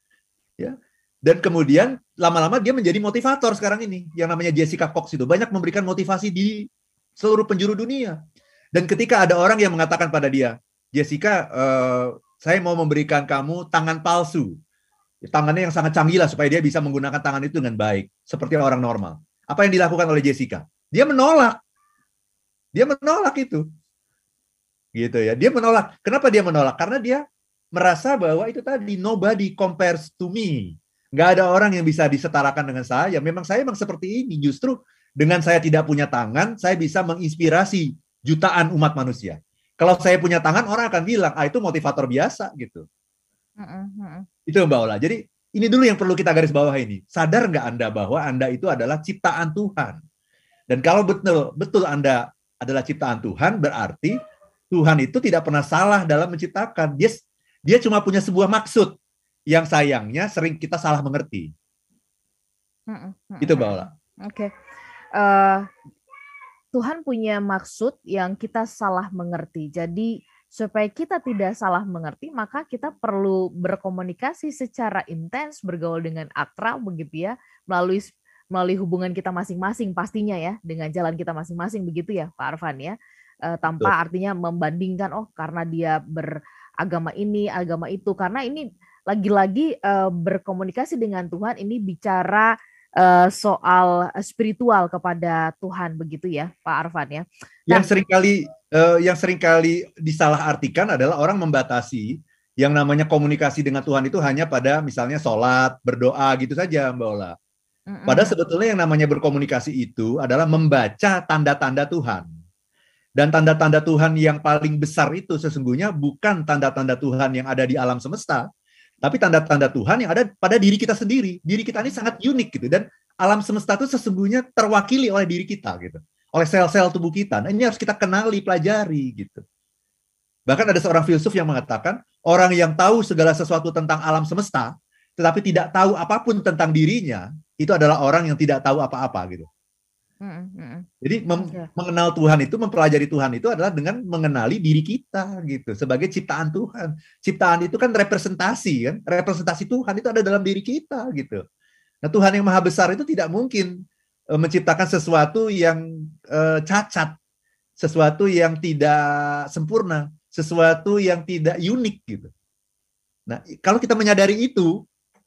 Ya. Dan kemudian lama-lama dia menjadi motivator sekarang ini yang namanya Jessica Cox itu banyak memberikan motivasi di seluruh penjuru dunia. Dan ketika ada orang yang mengatakan pada dia, Jessica, uh, saya mau memberikan kamu tangan palsu tangannya yang sangat canggih lah supaya dia bisa menggunakan tangan itu dengan baik seperti orang normal. Apa yang dilakukan oleh Jessica? Dia menolak. Dia menolak itu. Gitu ya. Dia menolak. Kenapa dia menolak? Karena dia merasa bahwa itu tadi nobody compares to me. Nggak ada orang yang bisa disetarakan dengan saya. Memang saya memang seperti ini. Justru dengan saya tidak punya tangan, saya bisa menginspirasi jutaan umat manusia. Kalau saya punya tangan, orang akan bilang, ah itu motivator biasa gitu. Itu Mbak Ola. Jadi ini dulu yang perlu kita garis bawah ini. Sadar nggak Anda bahwa Anda itu adalah ciptaan Tuhan? Dan kalau betul betul Anda adalah ciptaan Tuhan, berarti Tuhan itu tidak pernah salah dalam menciptakan. Dia dia cuma punya sebuah maksud yang sayangnya sering kita salah mengerti. Itu Mbak Ola. Oke. Okay. Uh, eh, Tuhan punya maksud yang kita salah mengerti. Jadi supaya kita tidak salah mengerti, maka kita perlu berkomunikasi secara intens, bergaul dengan akrab begitu ya, melalui melalui hubungan kita masing-masing pastinya ya, dengan jalan kita masing-masing begitu ya, Pak Arfan ya. E, tanpa Betul. artinya membandingkan oh karena dia beragama ini, agama itu, karena ini lagi-lagi e, berkomunikasi dengan Tuhan ini bicara uh, soal spiritual kepada Tuhan begitu ya, Pak Arfan ya. Nah, yang sering kali uh, yang sering kali disalahartikan adalah orang membatasi yang namanya komunikasi dengan Tuhan itu hanya pada misalnya sholat, berdoa gitu saja, Mbak Ola. Padahal sebetulnya yang namanya berkomunikasi itu adalah membaca tanda-tanda Tuhan. Dan tanda-tanda Tuhan yang paling besar itu sesungguhnya bukan tanda-tanda Tuhan yang ada di alam semesta, tapi tanda-tanda Tuhan yang ada pada diri kita sendiri. Diri kita ini sangat unik gitu dan alam semesta itu sesungguhnya terwakili oleh diri kita gitu. Oleh sel-sel tubuh kita. Nah, ini harus kita kenali, pelajari gitu. Bahkan ada seorang filsuf yang mengatakan, orang yang tahu segala sesuatu tentang alam semesta, tetapi tidak tahu apa pun tentang dirinya, itu adalah orang yang tidak tahu apa-apa gitu. Jadi mem mengenal Tuhan itu, mempelajari Tuhan itu adalah dengan mengenali diri kita gitu sebagai ciptaan Tuhan. Ciptaan itu kan representasi kan, representasi Tuhan itu ada dalam diri kita gitu. Nah Tuhan yang maha besar itu tidak mungkin uh, menciptakan sesuatu yang uh, cacat, sesuatu yang tidak sempurna, sesuatu yang tidak unik gitu. Nah kalau kita menyadari itu,